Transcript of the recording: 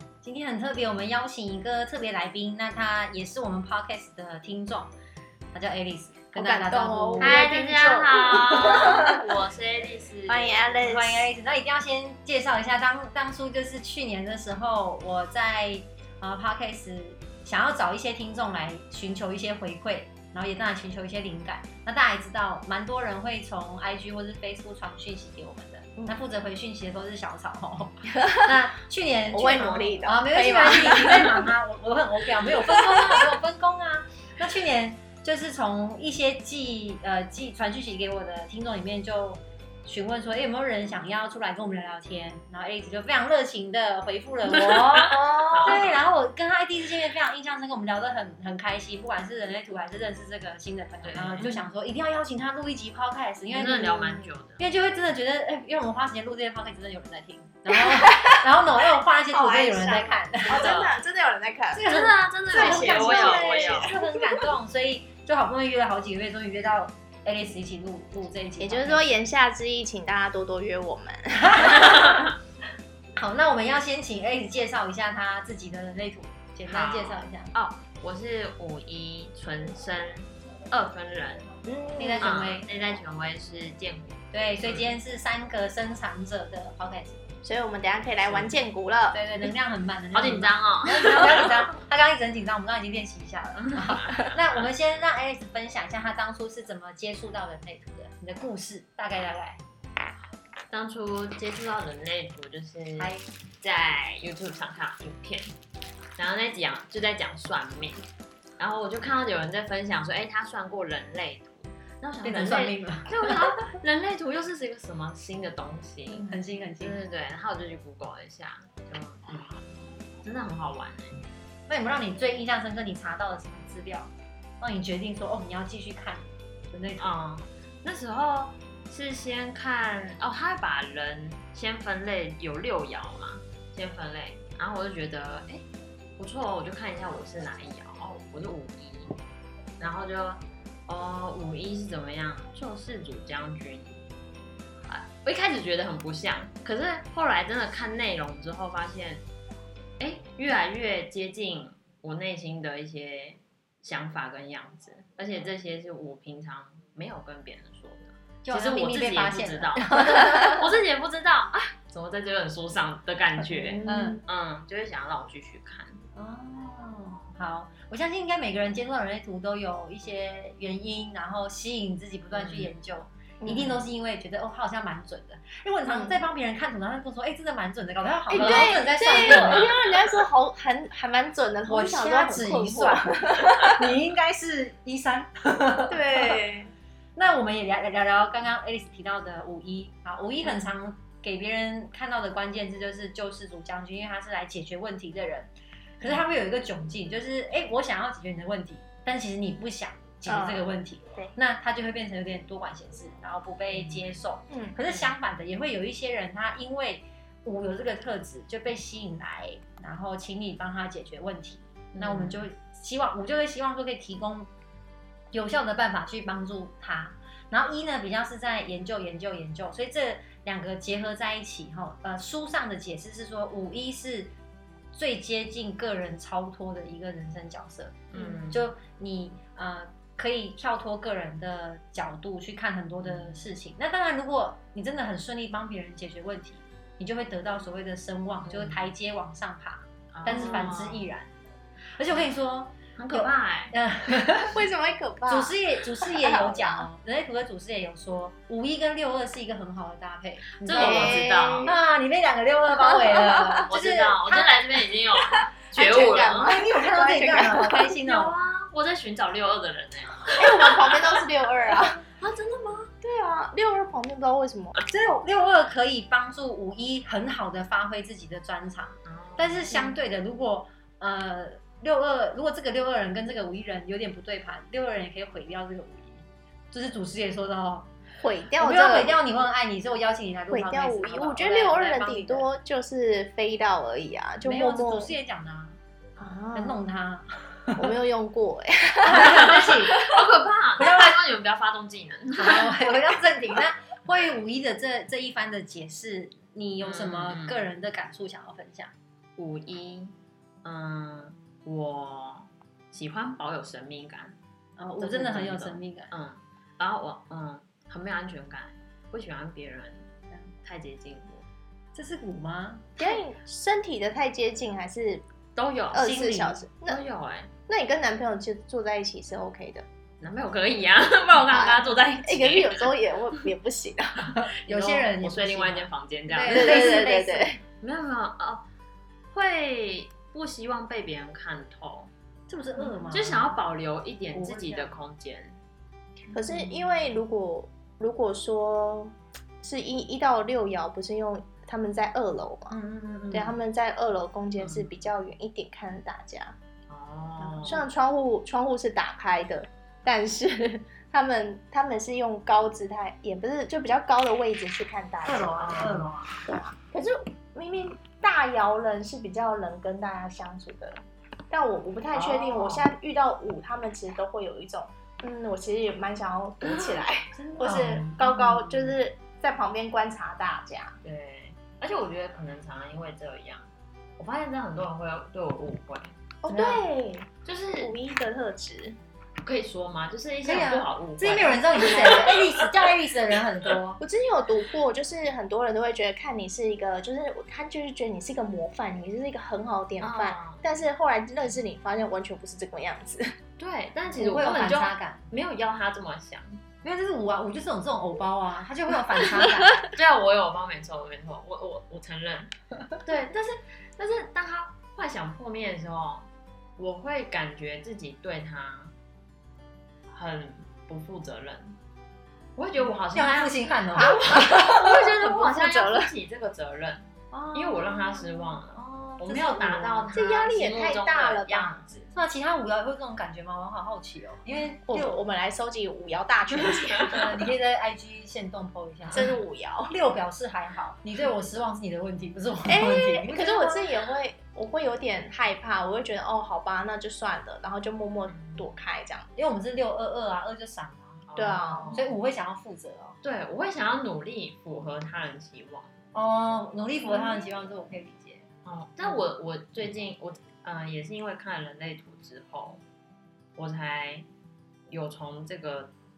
今天很特别，我们邀请一个特别来宾，那他也是我们 podcast 的听众，他叫 Alice，跟大家打招呼。好感动哦嗨，大家好， 我是 Alice，欢迎 Alice，欢迎 Alice。那一定要先介绍一下，当当初就是去年的时候，我在呃 podcast 想要找一些听众来寻求一些回馈，然后也当然寻求一些灵感。那大家也知道，蛮多人会从 IG 或是 Facebook 传讯息给我们的。嗯那负责回讯息的都是小草 哦。那去年我会去年努力的啊，没可关以系，没吗关系，你在忙啊，我我很我表没有分工啊，我有分工啊。那去年就是从一些寄呃寄传讯息给我的听众里面就询问说，哎、有没有人想要出来跟我们聊聊天？然后 Alice 就非常热情的回复了我。哦 对，然后我跟他第一次见面非常印象深刻，我们聊得很很开心，不管是人类图还是认识这个新的朋友对，然后就想说一定要邀请他录一集 podcast，因为真的聊蛮久的。因为就会真的觉得，哎、因为我们花时间录这些 podcast，真的有人在听，然后 然后呢，因为我画那些图，真的有人在看，哦，真的真的有人在看，这个很啊，真的这个很谢谢感动我有我哎，有，这个很感动，所以就好不容易约了好几个月，终于约到 Alice 一起录录这一集，也就是说，言下之意，请大家多多约我们。好，那我们要先请 Alice 介绍一下她自己的人类图，简单介绍一下，我是五一纯生二分人，嗯，内在权威，嗯内嗯在权威是剑骨，对，所以今天是三个生产者的 podcast，所以我们等一下可以来玩剑骨了。对对，能量很满，能量好很紧满。张哦。 不要紧张，他刚刚一直很紧张，我们刚刚已经练习一下了。 那我们先让 Alex 分享一下他当初是怎么接触到人类图的，你的故事大概大概。当初接触到人类图就是嗨，在 YouTube 上看影片，然后那讲就在讲算命，然后我就看到有人在分享说，哎、他算过人类图，那我想变成人算类，命了，对，我想说人类图又是一个什么新的东西？很新很新对。对对，然后我就去 Google 了一下，就嗯，真的很好玩哎、那有没有让你最印象深刻？你查到了什么资料，让你决定说哦，你要继续看人类图？嗯，那时候是先看哦，他把人先分类有六爻嘛，先分类，然后我就觉得哎、诶不错哦，我就看一下我是哪一爻哦，我是五一，然后就哦五一是怎么样？救世主将军。啊我一开始觉得很不像，可是后来真的看内容之后，发现，哎、越来越接近我内心的一些想法跟样子，而且这些是我平常没有跟别人说的，就好其实像秘我密自己被也发不现知了。 道，我自己也不知道啊，怎么在这本书上的感觉，嗯，嗯，就会想要让我继续看，哦，好，我相信应该每个人接触到人类图都有一些原因，然后吸引自己不断去研究。一定都是因为觉得哦，他好像蛮准的。因为我很常在帮别人看图，然后他跟我说，哎、真的蛮准的，搞得他好哎，像对，对，因好像真的在算为过。人家说好很还蛮准的，我想说瞎很子困一惑算， 你应该是一三。对，那我们也聊聊聊刚刚 Alice 提到的五一啊，五嗯一很常给别人看到的关键字就是救世主将军，因为他是来解决问题的人。可是他会有一个窘嗯境，就是哎、我想要解决你的问题，但其实你不想解决这个问题，嗯对那他就会变成有点多管闲事，然后不被接受。嗯，可是相反的，也会有一些人，他因为五有这个特质就被吸引来，然后请你帮他解决问题。那我们嗯就会希望，我就会希望说可以提供有效的办法去帮助他。然后一呢，比较是在研究、研究、研究，所以这两个结合在一起哈。呃，书上的解释是说，五一是最接近个人超脱的一个人生角色。嗯，就你呃可以跳脱个人的角度去看很多的事情。那当然，如果你真的很顺利帮别人解决问题，你就会得到所谓的声望，嗯就是台阶往上爬。哦但是反之亦然。而且我跟你 说，很可怕哎、呃，为什么会可怕？ 祖师爷祖师爷有 讲哦，人类图的祖师爷有说，五一跟六二是一个很好的搭配。你这知个道吗我知道，，啊，你被两个六二包围了 我就是知道，我真他的来这边已 经有觉悟安全感了吗。你有看到这一 段了，好开 心有哦。啊，我在寻找六二的人欸呢、哎，我们旁边都是六二啊，啊，真的吗？ 对啊，六二旁边不知道为什么，六六二可以帮助五一很好的发挥自己的专长，但是嗯相对的，如果呃六二如果这个六二人跟这个五一人有点不对盘，六二人也可以毁掉这个五一，就是祖师爷说的哦，毁我掉没这有毁个。掉你，我很爱你，所以我邀请你来录毁掉 podcast，五一，好不好我觉得六二人来顶多就是飞到而已啊，帮你就没默有默祖师爷讲的、啊，啊 在弄他，我没有用过哎、对不起，好可怕！那拜托你们不要发动技能。好回到正题，那关于五一的这这一番的解释，你有什么嗯个人的感触想要分享？五一，嗯，我喜欢保有神秘感，啊、我真的很有神秘感，嗯，然后我嗯很没有安全感，不喜欢别人太接近我，这是鼓吗？因为你身体的太接近还是都有二十心四里小时？那都有哎、那你跟男朋友就住在一起是 OK 的，男朋友可以啊，不然我跟他坐在一哎、起。可是有时候也会也不行啊。有些人也我不睡行啊另外一间房间这样对对子，类似对对类似对，没有没有哦，会不希望被别人看透，这不是恶吗？嗯就想要保留一我点会自己这的样空间。可是因为如果如果说是一一到六爻，不是用他们在二楼嘛？嗯嗯嗯嗯，对，啊他们在二楼空间是比较远一点看大家。嗯哦，虽然窗户窗户是打开的，但是 他们他们是用高姿态，也不是就比较高的位置去看大二楼家。啊，二楼啊，可是明明大爻人是比较能跟大家相处的，但我我不太确定。哦我现在遇到五，他们其实都会有一种，嗯，我其实也蛮想要躲起来，真 的或哦是高高，就是在旁边观察大家。对，而且我觉得可能常常因为这样，我发现真的很多人会对我误会，哦，怎么对，就是五一的特质，可以说吗？就是一些可以啊很不好误会。这边没有人知道你是 谁，Alice 叫 Alice 的人很多， 我之前有读过，就是很多人都会觉得看你是一个，就是他就是觉得你是一个模范，你是一个很好的典范。啊但是后来认识你，发现完全不是这个样子。对，但其其实实我会有根反本就差感。没有要他这么想。 没有，这是五啊，五就是有这种偶包啊，他就会有反 差感。对啊，我有包没错，我没错，我我我承 认。对，但是但是当他幻想破灭的时候，我会感觉自己对他很不负责任。我会觉得我好像要要负，心汉啊哦，我会觉得我好不 像负责要任负起这个责任，因为我让他失望了，哦我没有达到。他这压力也心目太中大的了吧样子。那其他舞蹈也会有这种感觉吗？我好好奇哦，因嗯为我六，我们来收集五爻大全解， 呃你可以在 IG 线动 PO 一下。这是五爻。六表示还好，你对我失望是你的问题，不是我的问题。 哎你不可觉是得吗我自己也会，我会有点害怕，我会觉得哦，好吧，那就算了，然后就默默躲开这样。因为我们是六二二啊，二就闪啊，哦对啊所以五会想要负责哦。对，我会想要努力符合他人期望。哦，努力符合他的期望，这我可以理解。哦，但我我最近我嗯、呃、也是因为看了人类图之后，我才有从这个